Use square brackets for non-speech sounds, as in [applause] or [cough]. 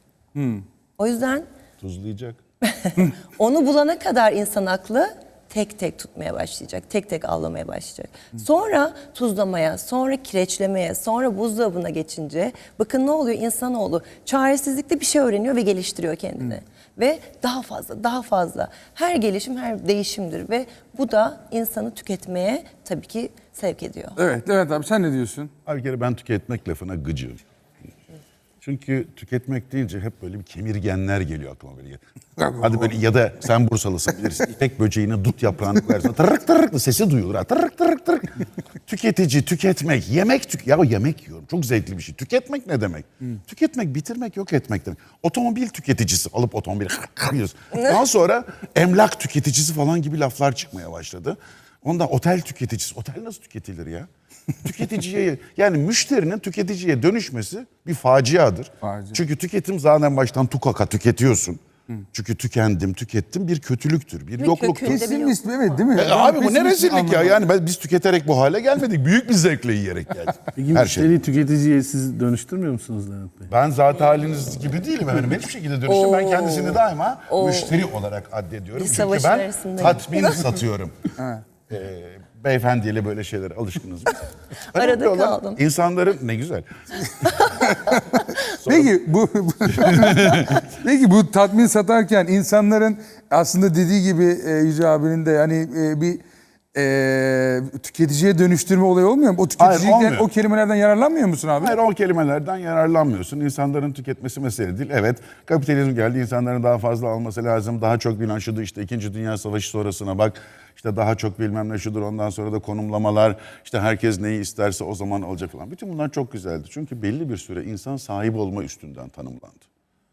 Hmm. O yüzden Tuzlayacak. [laughs] onu bulana kadar insan aklı tek tek tutmaya başlayacak. Tek tek avlamaya başlayacak. Sonra tuzlamaya, sonra kireçlemeye, sonra buzdolabına geçince bakın ne oluyor insanoğlu çaresizlikte bir şey öğreniyor ve geliştiriyor kendini. Ve daha fazla, daha fazla. Her gelişim her değişimdir ve bu da insanı tüketmeye tabii ki sevk ediyor. Evet, evet abi sen ne diyorsun? Abi bir kere ben tüketmek lafına gıcığım. Çünkü tüketmek deyince hep böyle bir kemirgenler geliyor aklıma böyle. Hadi böyle ya da sen Bursalısın bilirsin. [laughs] İpek böceğine dut yaprağını koyarsın. Tırık tırık sesi duyulur. ha. Tırık tırık tırık. Tüketici, tüketmek, yemek tük ya yemek yiyorum. Çok zevkli bir şey. Tüketmek ne demek? Tüketmek, bitirmek, yok etmek demek. Otomobil tüketicisi alıp otomobili [laughs] yiyoruz. Daha sonra emlak tüketicisi falan gibi laflar çıkmaya başladı. Ondan otel tüketicisi. Otel nasıl tüketilir ya? Tüketiciye [laughs] yani müşterinin tüketiciye dönüşmesi bir faciadır. Facia. Çünkü tüketim zaten baştan tukaka tüketiyorsun. Çünkü tükendim, tükettim bir kötülüktür, bir yokluktur. bir Pesimist evet değil mi? E, abi bu ne rezillik ya? Yani ben- biz tüketerek bu hale gelmedik. Büyük bir zevkle yiyerek geldik. [laughs] Peki Her müşteri şey. tüketiciye siz dönüştürmüyor musunuz Levent Bey? Ben zaten haliniz gibi değilim efendim. Hiçbir şekilde dönüşüm. Ben kendisini daima müşteri olarak addediyorum. Çünkü ben tatmin satıyorum. Ee, beyefendiyle böyle şeylere alışkınız biz. [laughs] Arada kaldım. İnsanların ne güzel. [laughs] Peki bu, bu- [laughs] Peki bu tatmin satarken insanların aslında dediği gibi e, Yüce abinin de yani e, bir e, tüketiciye dönüştürme olayı olmuyor mu? O tüketicilikten olmuyor. o kelimelerden yararlanmıyor musun abi? Hayır o kelimelerden yararlanmıyorsun. İnsanların tüketmesi mesele değil. Evet kapitalizm geldi insanların daha fazla alması lazım. Daha çok bilen şudur işte 2. Dünya Savaşı sonrasına bak. İşte daha çok bilmem ne şudur ondan sonra da konumlamalar. işte herkes neyi isterse o zaman alacak falan. Bütün bunlar çok güzeldi. Çünkü belli bir süre insan sahip olma üstünden tanımlandı.